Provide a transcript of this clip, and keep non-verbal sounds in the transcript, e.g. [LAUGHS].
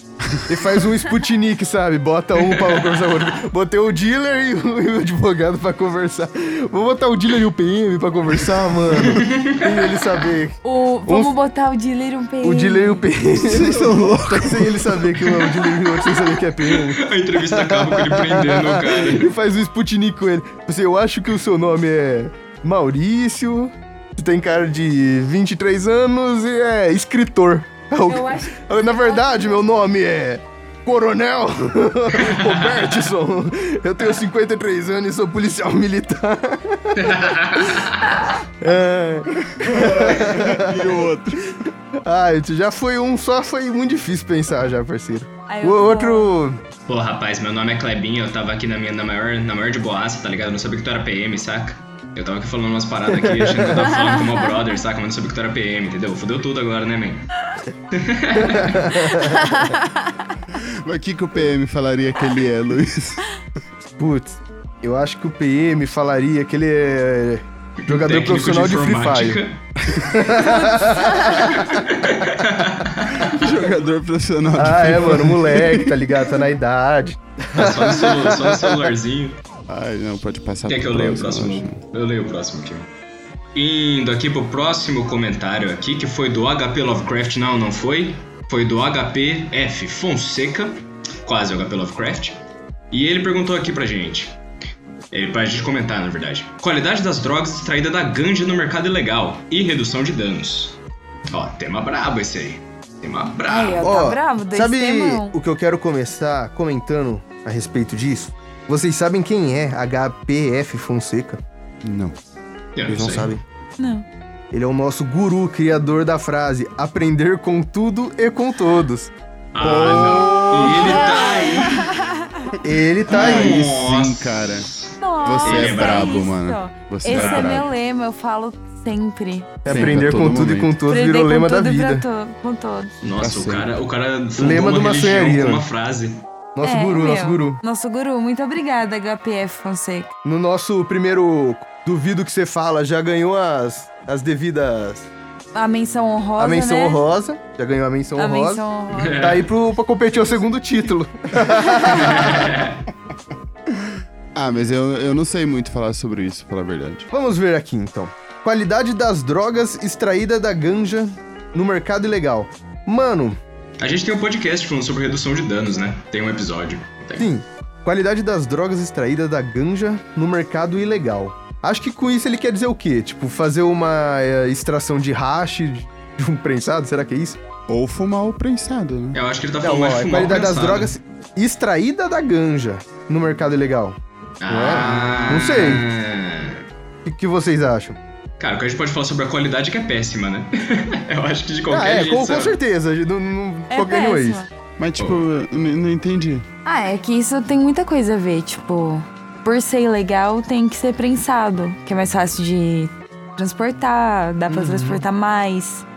E faz um Sputnik, sabe? Bota um pra conversar com o outro. Botei o dealer e o, e o advogado pra conversar. Vou botar o dealer e o PM pra conversar, mano. Sem ele saber. O, vamos botar o dealer e um PM. O dealer e o PM. Vocês são loucos. Sem ele saber que um é o dealer e o outro sem saber que é PM. [LAUGHS] A entrevista acaba com ele prendendo o [LAUGHS] cara. e faz o Sputnik com ele. Você, eu acho que o seu nome é Maurício, você tem cara de 23 anos e é escritor. Eu acho Na verdade, meu nome é Coronel [LAUGHS] Robertson. Eu tenho 53 anos e sou policial [LAUGHS] militar. é. E o outro. Ah, isso já foi um só, foi muito difícil pensar já, parceiro. O Aí Ah, eu vou- outro... Pô, rapaz, meu nome é Clebinho, eu tava aqui na minha na maior, na maior de boaça, tá ligado? Eu não sabia que tu era PM, saca? Eu tava aqui falando umas paradas aqui, achando que eu tava tá falando como brother, saca? Mas não sabia que tu era PM, entendeu? Fudeu tudo agora, né, man? Mas o que, que o PM falaria que ele é, Luiz? [LAUGHS] Putz, eu acho que o PM falaria que ele é jogador Técnico profissional de, Free informática. Fire. Jogador profissional de Ah, é, futebol. mano, moleque, tá ligado? Tá na idade. Tá só no, celu- só no [LAUGHS] celularzinho. Ai, não, pode passar Quer que eu pro leia o próximo? Eu leio o próximo aqui. Indo aqui pro próximo comentário aqui, que foi do HP Lovecraft. Não, não foi. Foi do HP F Fonseca, quase HP Lovecraft. E ele perguntou aqui pra gente. Ele pra gente comentar, na verdade. Qualidade das drogas extraídas da ganja no mercado ilegal e redução de danos. Ó, tema brabo esse aí. Tema brabo. Aí, ó, Ó, tá bravo? Dois sabe temão. o que eu quero começar comentando a respeito disso? Vocês sabem quem é HPF Fonseca? próximo? Não. Eu não Eles não sei. sabem. Não. Ele é o nosso guru, criador da frase aprender com tudo e com todos. Ah, não. E ele tá aí. Ele tá Aí aí. sim, cara. Nossa, Você é é brabo, isso. mano. Você Esse é brabo. meu lema, eu falo sempre. Sempre, a aprender todo com tudo e com momento. todos Aprender virou com lema da tudo e pra vida. to- com todos. Nossa, o Tá cara, o cara Lema fundou de uma uma religião sonharia, com uma né? frase. Nosso É, guru, nosso meu. guru. Nosso guru, muito obrigada, HPF Fonseca. No nosso primeiro Duvido que você fala, já ganhou as, as devidas. A menção honrosa, a menção né? honrosa. Já ganhou a menção A honrosa. menção honrosa. Tá aí pro, pra competir o segundo título. Ah, mas eu, eu não sei muito falar sobre isso, pra falar a verdade. Vamos ver aqui então. Qualidade das drogas extraída da ganja no mercado ilegal. Mano, A gente tem um podcast falando sobre redução de danos, né? Tem um episódio. Tem. sim. Qualidade das drogas extraídas da ganja no mercado ilegal. Acho que com isso ele quer dizer o quê? Tipo, fazer uma eh, extração de hash de um prensado? Será que é isso? Ou fumar o prensado, né? Eu acho que ele tá Não, falando ó, mais é fumar qualidade o das prensado. drogas extraída da ganja no mercado ilegal. Ah, Não sei. O que, que vocês acham? Cara, o que a gente pode falar sobre a qualidade é que é péssima, né? [LAUGHS] Eu acho que de qualquer ah, é, jeito. com, com sabe? certeza. Não, não, É qualquer não é péssima. isso. Mas, tipo, eu n- não entendi. Ah, é que isso tem muita coisa a ver, tipo, por ser ilegal tem que ser prensado, que é mais fácil de transportar, dá Uhum. pra transportar mais,